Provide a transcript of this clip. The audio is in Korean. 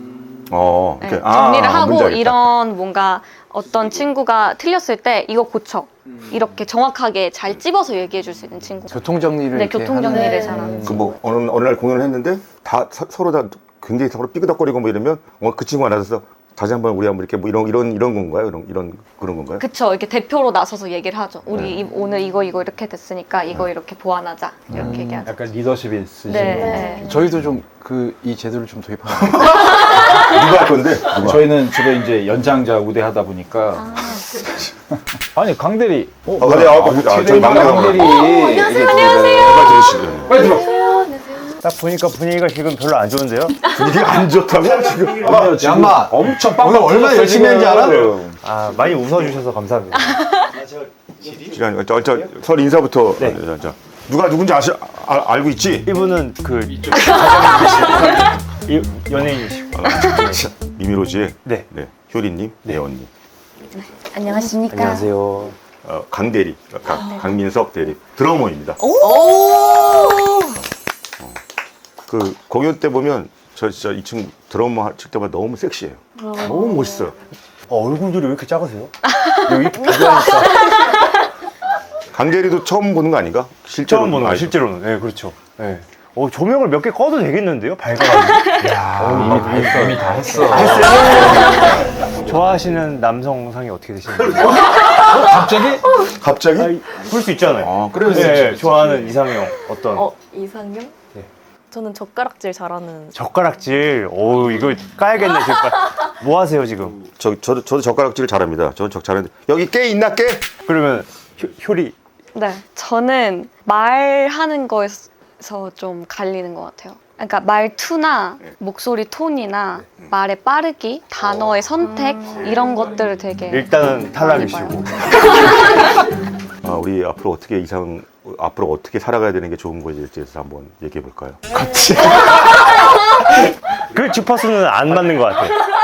어 네, 이렇게 정리를 아, 하고. 이런 뭔가 어떤 친구가 틀렸을 때 이거 고쳐 이렇게 정확하게 잘 찝어서 얘기해 줄 수 있는 친구. 교통 정리를 네, 이렇게 교통 하는- 정리를 네. 잘하는. 그 뭐 어느 어느 날 공연을 했는데 다 서, 서로 다 굉장히 서로 삐그덕거리고 뭐 이러면 어, 그 친구가 나서서 다시 한번 우리 한번 이렇게 뭐 이런 이런 이런 건가요? 이런 이런 그런 건가요? 그쵸 이렇게 대표로 나서서 얘기를 하죠. 우리 네. 이- 오늘 이거 이거 이렇게 됐으니까 이거 이렇게 보완하자 이렇게 얘기하죠. 약간 리더십이 있으신. 네. 분. 네. 저희도 좀 그 이 제도를 좀 도입하는 거. 누가 할 건데? 누가? 저희는 주로 이제 연장자 우대 하다 보니까 아. 니 강대리 어, 아, 강대리, 아, 아, 저희 막내가 강대리 안녕하세요. 빨리 들으시죠. 빨리 들어 딱 보니까 분위기가 지금 별로 안 좋은데요? 분위기가 안 좋다고 지금. 아, 지금 양마, 엄청 오늘 얼마나 열심히 했는지 알아? 아 많이 웃어주셔서 감사합니다. 지금 저, 저, 설 인사부터. 네. 자, 자. 누가 누군지 아시, 아, 알고 있지? 이분은 그 이- 연예인이시고 자, 미미로지의 네. 네, 효리님, 예원님, 안녕하십니까. 안녕하세요. 어, 강 대리, 강, 강민석 대리, 드러머입니다. 그 공연 때 보면 저 진짜 이 친구 드러머 칠 때마다 너무 섹시해요. 너무 멋있어요. 어, 얼굴들이 왜 이렇게 작으세요? 여기 비교하니까 강대리도 처음 보는 거 아닌가? 실제로 처음 보는 거 실제로는. 네 그렇죠. 네. 어 조명을 몇 개 꺼도 되겠는데요? 밝아가지고. 야 이미 다 했어 이미 다 했어 좋아하시는 남성상이 어떻게 되시는지 갑자기 갑자기? 볼 수 있잖아요. 아, 그래요? 네, 좋아하는 이상형 어떤 어 이상형? 네. 저는 젓가락질 잘하는. 젓가락질. 오 이거 까야겠네 지금. 뭐 하세요 지금? 저, 저도, 저도 젓가락질을 잘합니다. 저는 적 잘하는데 여기 깨 있나 깨? 그러면 효, 효리 네, 저는 말하는 거에서 좀 갈리는 것 같아요. 그러니까 말투나 목소리 톤이나 말의 빠르기, 단어의 선택 이런 것들을 되게 일단은 탈락이시고. 봐요. 아, 우리 앞으로 어떻게 이상 앞으로 어떻게 살아가야 되는 게 좋은 거지에 대해서 한번 얘기해 볼까요? 그 주파수는 안 맞는 것 같아요.